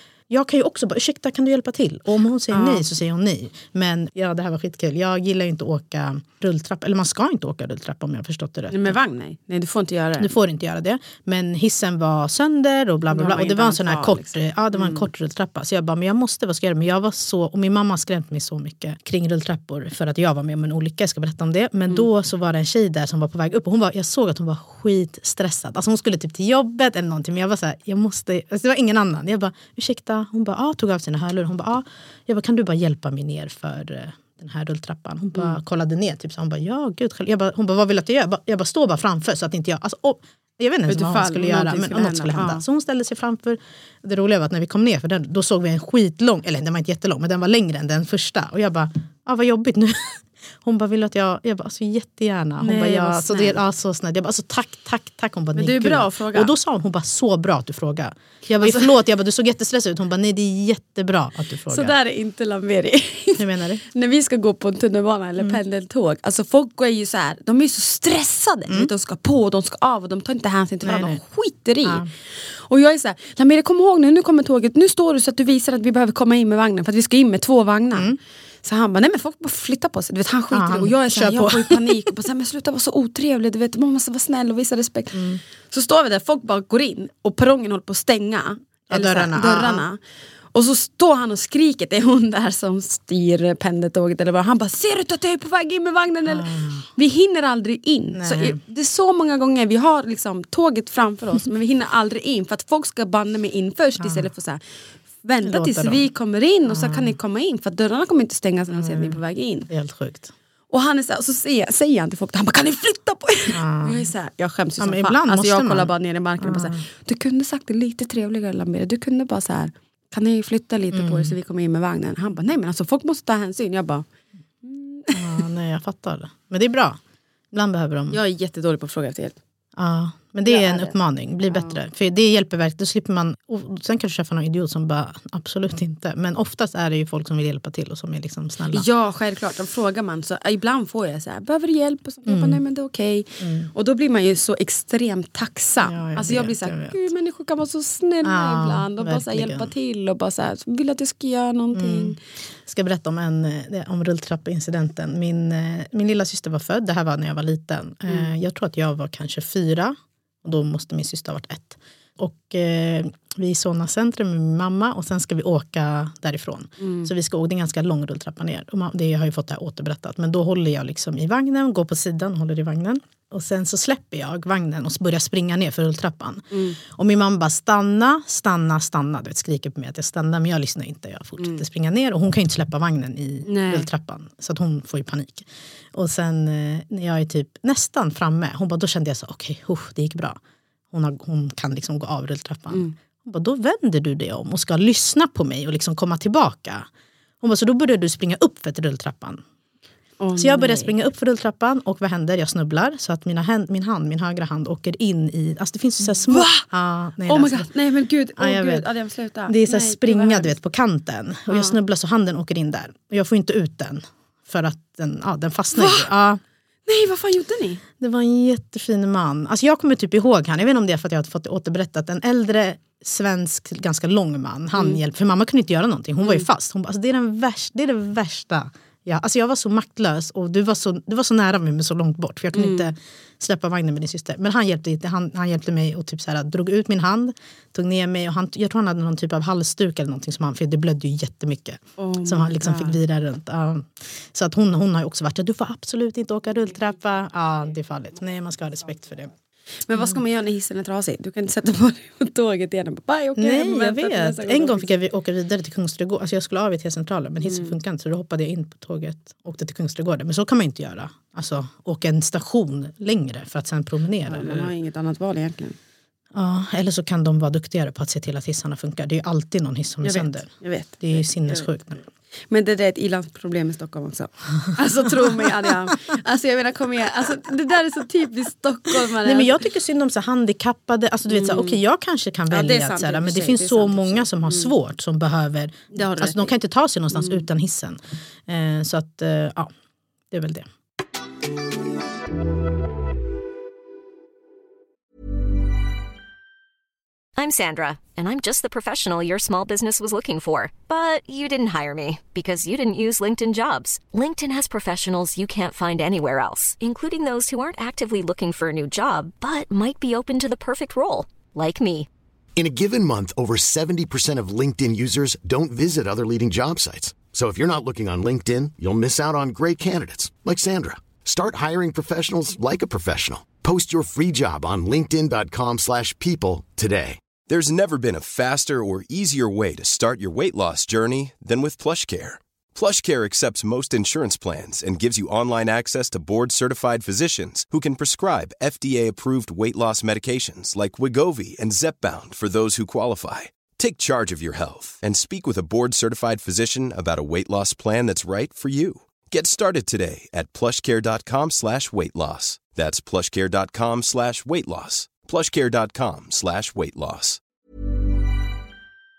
jag kan ju också bara, ursäkta kan du hjälpa till? Och om hon säger nej så säger hon nej. Men ja det här var skitkul. Jag gillar ju inte att åka rulltrappa, eller man ska inte åka rulltrappa om jag har förstått det rätt. Med vagn nej. nej, du får inte göra det. Du får inte göra det. Men hissen var sönder och bla bla bla. Och det var en sån här kort, liksom. ja, det var en kort rulltrappa. Så jag bara, men jag måste, vad ska jag göra? Men jag var så, och min mamma har skrämt mig så mycket kring rulltrappor för att jag var med om en olycka, jag ska berätta om det. Men då så var det en tjej där som var på väg upp och hon var, jag såg att hon var skitstressad. Alltså hon skulle typ till jobbet eller någonting men jag var så här, jag måste, alltså det var ingen annan. Jag bara, ursäkta? Hon bara, ah, tog av sina hörlurar. Hon bara, ah. Jag bara, kan du bara hjälpa mig ner för eh, den här rulltrappan. Hon bara kollade ner. Typ, så hon bara, ja gud. själv." Jag bara, hon bara, vad vill du att jag gör? Jag bara, stå bara framför så att inte jag... Alltså, och, jag vet inte ens vad hon skulle göra, men skulle något hända. skulle hända. Ja. Så hon ställde sig framför. Det roliga var att när vi kom ner, för den, då såg vi en skitlång, eller den var inte jättelång, men den var längre än den första. Och jag bara, ah, vad jobbigt nu. Hon bara, vill du att jag... Jag bara, alltså jättegärna. Hon Nej, bara, ja, så det, ja, så snällt. Jag bara, alltså, tack, tack, tack. Hon bara, Men det är bra att fråga. Och då sa hon, hon bara, så bra att du frågar. Jag bara, Alltså- förlåt, jag bara, du såg jättestressad ut. Hon bara, nej det är jättebra att du frågar. Så där är inte Lamberi. Hur menar du? När vi ska gå på en tunnelbana eller Mm. pendeltåg, alltså folk är ju så här, de är så stressade. Du vet, De ska på de ska av och de tar inte hänsyn till Mm. Varandra, de skiter i. Ja. Och jag är så här, Lamberi kom ihåg nu, nu kommer tåget, nu står du så att du visar att vi behöver komma in med vagnen för att vi ska in med två vagnar. Så han bara, nej men folk bara flytta på sig. Du vet, han skiter i och jag är så här, kör jag får panik och bara, men sluta vara så otrevlig, du vet, man måste vara snäll och visa respekt. Mm. Så står vi där, folk bara går in och perrongen håller på att stänga. Ja, Eller dörrarna, ja, dörrarna. Och så står han och skriker, det är hon där som styr pendeltåget eller vad. Han bara, ser du att jag är på väg in med vagnen? Eller? Vi hinner aldrig in. Så Nej. det är så många gånger vi har liksom tåget framför oss men vi hinner aldrig in för att folk ska banne mig in först istället för så här, vänta tills dem. vi kommer in och så kan ni komma in för att dörrarna kommer inte stängas när de ser att ni är på väg in. Är helt sjukt. Och, han är så här, och så säger, säger han till folk, han bara kan ni flytta på er? Och Jag, är så här, jag skäms ju Ja, som men fan. Alltså, jag kollar man. bara ner i marken och bara så här, du kunde sagt det lite trevligare Lamir. Du kunde bara så här, kan ni flytta lite på er så vi kommer in med vagnen? Han bara nej men alltså folk måste ta hänsyn. Jag bara Ja, nej, jag fattar. Men det är bra. Ibland behöver de... jag är jättedålig på att fråga efter hjälp. Ja, men det är en uppmaning, bli bättre. För det hjälper verkligen, då slipper man, sen kan du träffa någon idiot som bara absolut inte. Men oftast är det ju folk som vill hjälpa till och som är liksom snälla. Ja självklart, och frågar man så ibland får jag så här, behöver du hjälp? Och så, Jag Mm. bara, nej men det är okej. Och då blir man ju så extremt tacksam. Ja, jag alltså jag vet, blir så här, gud människor kan vara så snälla Ja, ibland och bara så här, verkligen. hjälpa till och bara så här, vill att jag ska göra någonting. Jag ska berätta om, en, eh, om rulltrappincidenten. Min, eh, min lilla syster var född, det här var när jag var liten. Eh, Jag tror att jag var kanske fyra och då måste min syster ha varit ett. Och eh, vi är i Solna centrum med min mamma och sen ska vi åka därifrån. Så vi ska åka, det är en ganska lång rulltrappa ner. Och det har ju fått det här återberättat. Men då håller jag liksom i vagnen, går på sidan håller i vagnen. Och sen så släpper jag vagnen och börjar springa ner för rulltrappan. Och min mamma bara stanna, stanna, stanna. Du vet, skriker på mig att jag stannar men jag lyssnar inte. Jag fortsätter springa ner och hon kan ju inte släppa vagnen i Nej. rulltrappan. Så att hon får ju panik. Och sen eh, när jag är typ nästan framme, hon bara, då kände jag så okej, okay, det gick bra. Hon, har, hon kan liksom gå av rulltrappan. Hon bara, då vänder du dig om och ska lyssna på mig och liksom komma tillbaka. Hon bara, så då började du springa upp för rulltrappan. Åh, Så jag börjar nej. springa upp för rulltrappan och vad händer? Jag snubblar så att mina hand, min hand, min högra hand åker in i... Alltså det finns ju så här små... Va? Ja, nej, Oh my alltså, god, nej men gud, oh, jag gud. vet. Adrian sluta. Det är så Nej, springa du vet, på kanten. Och jag snubblar så handen åker in där. Och jag får inte ut den. För att den, ja, den fastnar ju. Ja, Nej vad fan gjorde ni? det var en jättefin man. Alltså jag kommer typ ihåg han. Jag vet inte om det är för att jag har fått det återberättat. En äldre svensk, ganska lång man. Han Mm. hjälpte, för mamma kunde inte göra någonting. Hon var ju fast. Hon alltså det, är den värsta, det är det värsta. Ja, alltså jag var så maktlös och du var så, du var så nära mig men så långt bort. För jag kunde Mm. inte släppa vagnen med din syster. Men han hjälpte, inte. han, han hjälpte mig och typ så här, drog ut min hand. Tog ner mig och han, jag tror han hade någon typ av halsduk eller någonting som han, för det blödde ju jättemycket. Oh som han liksom God. fick vira runt. Ja. Så att hon, hon har också varit du får absolut inte åka rulltrappa. Ja, det är farligt. Nej, man ska ha respekt för det. Men vad ska man göra när hissen är trasig? Du kan inte sätta på dig på tåget igen och bara bye, okej, Nej, jag vet. En gång fick jag åka vidare till Kungsträdgården. Alltså jag skulle av i T-centralen men Mm. hissen funkade inte så då hoppade jag in på tåget och åkte till Kungsträdgården. Men så kan man inte göra. Alltså åka en station längre för att sen promenera. fixar. Man har inget annat val egentligen. Ja, eller så kan de vara duktigare på att se till att hissarna funkar. Det är ju alltid någon hiss som är Jag sönder. vet, jag vet. Det är ju sinnessjukt. Men det där är ett ilandsproblem i Stockholm också. Alltså tro mig Adrian. Alltså jag menar kom igen. Alltså, det där är så typiskt stockholmare. Nej, men jag tycker synd om så handikappade. Alltså, du vet, så här, okej, jag kanske kan Mm. Ja, välja, sant så här, men det sig, finns det så många som har svårt som behöver... Alltså, de kan inte ta sig någonstans utan hissen. Eh, så att, eh, ja, det är väl det. I'm Sandra, and I'm just the professional your small business was looking for. But you didn't hire me because you didn't use LinkedIn jobs. LinkedIn has professionals you can't find anywhere else, including those who aren't actively looking for a new job but might be open to the perfect role, like me. In a given month, over 70% of LinkedIn users don't visit other leading job sites. So if you're not looking on LinkedIn, you'll miss out on great candidates like Sandra. Start hiring professionals like a professional. Post your free job on linkedin.com/people today. There's never been a faster or easier way to start your weight loss journey than with PlushCare. PlushCare accepts most insurance plans and gives you online access to board-certified physicians who can prescribe FDA-approved weight loss medications like Wigovi and Zepbound for those who qualify. Take charge of your health and speak with a board-certified physician about a weight loss plan that's right for you. Get started today at plushcare.com slash weight loss. That's plushcare.com slash weight loss. plushcare.com slash weight loss.